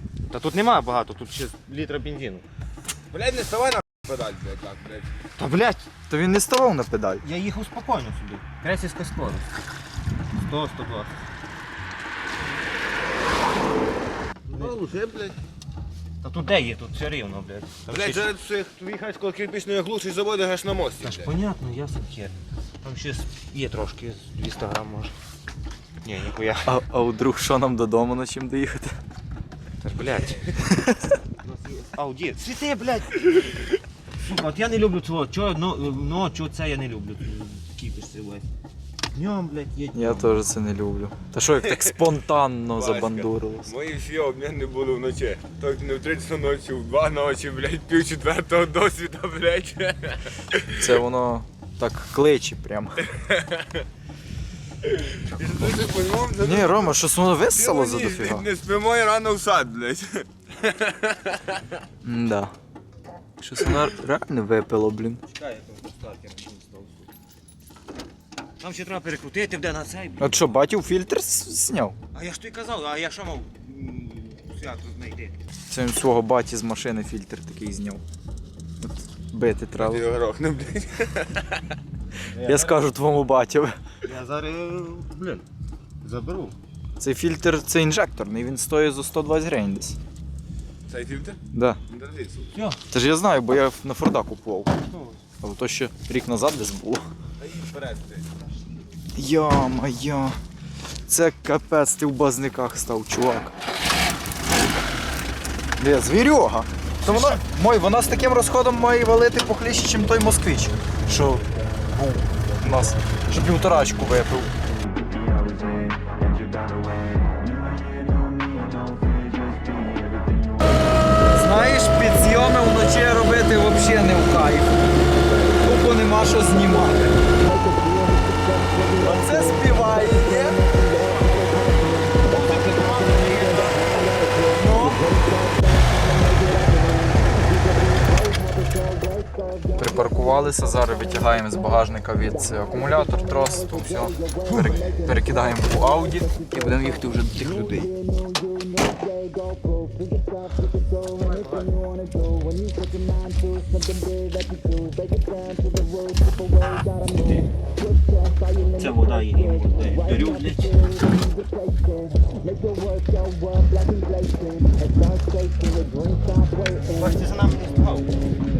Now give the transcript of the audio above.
Та тут немає багато, тут ще літра бензину. Блядь, не ставай на педаль, блядь, так, блядь. Та блядь, То він не ставав на педаль. я їхав спокійно собі. Кресівська скорость. 100, 120. Ну, уже, блядь. Та тут де є, тут все рівно, блядь. Там Блядь, ще- зараз всіх виїхати коло кирпичної глуші заводу аж на мості, Та ж блядь. понятно, я хер. Там ще є трошки, 200 грам може. Ні, ніхуя. А, а вдруг що нам додому на чим доїхати? Та ж, блядь. Ауді. Світи, блядь. Сука, от я не люблю цього. Чого, ну, ну, чого це я не люблю. Кіпиш цей весь. Днем, блядь, є Я теж це не люблю. Та що як так спонтанно Васька. забандурилось? Мої всі обміни були вночі. Так не в 30 ночі, в 2 ночі, блядь, пів четвертого досвіда, блядь. Це воно так кличе прям. І що ти по-ньому, це Ні, Рома, щось воно весело за дофіга. Не спимо і рано в сад, блядь. Да. Щось воно реально випило, блін. Чекай, я там не. Ще треба перекрутити, де на цей, блядь. От що, батів фільтр с- зняв? А я ж тобі казав, а я що мав м, свято знайти? Це він свого баті з машини фільтр такий зняв. От бити треба. Ти не, блядь. Я скажу твоєму батєві. Я зараз, блін, заберу. Цей фільтр це інжекторний, він стоїть за 120 гривень десь. Цей фільтр? Да. Все, Це ж я знаю, бо я на Форда купував. Але то ще рік назад десь було. Йо-моє. Це капець, ти в базниках став, чувак. Де, звірюга. То вона, мой, вона з таким розходом має валити похліще, ніж той москвич, що був у нас, що півторачку випив. Знаєш, підйоми вночі робити взагалі не в кайф. Тупо нема що знімати. Припаркувалися, зараз витягаємо з багажника від е, акумулятор, трос, то все. Пере- Перекидаємо в Audi і будемо їхати вже до тих людей. Це вода її дорюблять. Бачите, за нами не встигав.